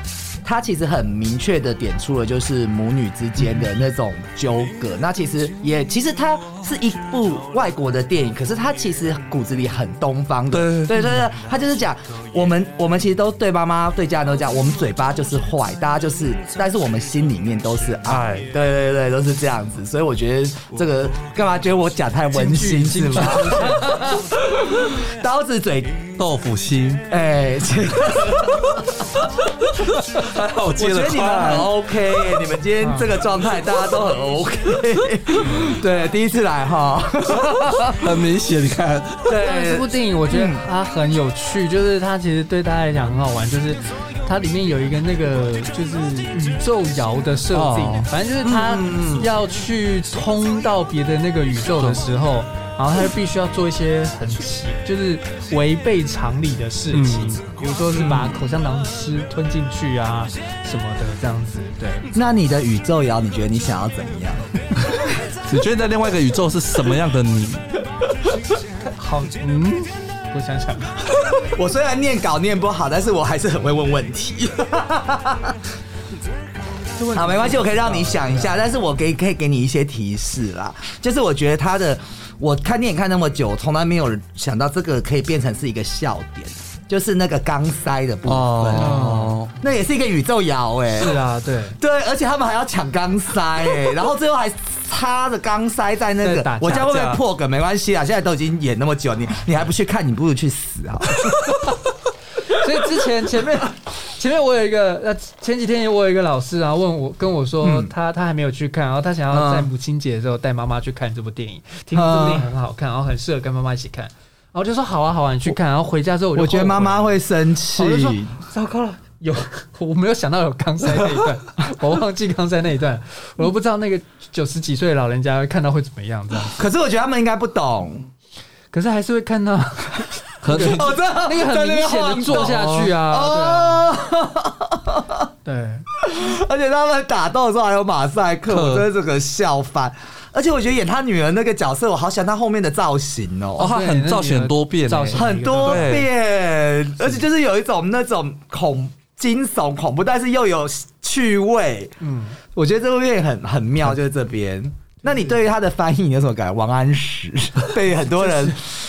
它其实很明确的点出了就是母女之间的那种纠葛。那其实也其实它是一部外国的电影，可是它其实骨子里很东方的。对对对对，他就是讲我们我们其实都对妈妈对家人都讲，我们嘴巴就是坏，大家就是，但是我们心里面都是爱，爱对对对，都是这样子。所以我觉得这个干嘛觉得我讲太温馨是吗？刀子嘴，豆腐心，哎、这个还好我觉得你们很 OK，耶你们今天这个状态大家都很 OK，对，第一次来哈，很明显，你看，但是这对部。电影我觉得它很有趣，就是它其实对大家来讲很好玩，就是它里面有一个那个就是宇宙摇的设定，哦反正就是它要去通到别的那个宇宙的时候。然后他就必须要做一些很奇，就是违背常理的事情，比如说是把口香糖吃吞进去啊什么的，这样子。对，那你的宇宙摇，你觉得你想要怎么样？ 你觉得在另外一个宇宙是什么样的你？好，嗯，我想想，我虽然念稿念不好，但是我还是很会问问题。 好，没关系，我可以让你想一下，但是我给可以给你一些提示啦。就是我觉得他的，我看电影看那么久，从来没有想到这个可以变成是一个笑点，就是那个钢塞的部分，哦，那也是一个宇宙摇哎、是啊，对，对，而且他们还要抢钢塞哎、 然后最后还插着钢塞在那在个打，我这样会架不架会破梗？没关系啊，现在都已经演那么久，你你还不去看，你不如去死啊！所以之前前面前面我有一个呃前几天我有一个老师啊问我跟我说他他还没有去看，然后他想要在嗯母亲节的时候带妈妈去看这部电影，听说这部电影很好看，然后很适合跟妈妈一起看，然后我就说好啊好啊你去看，然后回家之后我就我觉得妈妈会生气我就说糟糕了。有，我没有想到有刚塞那一段，我忘记刚塞那一段，我都不知道那个九十几岁的老人家看到会怎么样这样，可是我觉得他们应该不懂。可是还是会看到 可 能哦，这那个很明显的坐下去啊啊，哦，对啊，对，而且他们打斗的时候还有马赛克，克我真的这个笑翻。而且我觉得演他女儿那个角色，我好想他后面的造型哦。哦，他对很那造型女儿很多变欸，造型很多对遍，而且就是有一种那种恐惊悚恐怖，但是又有趣味。嗯，我觉得这部电影很很妙，就是这边。那你对于他的翻译你有什么感觉？王安 石被很多人，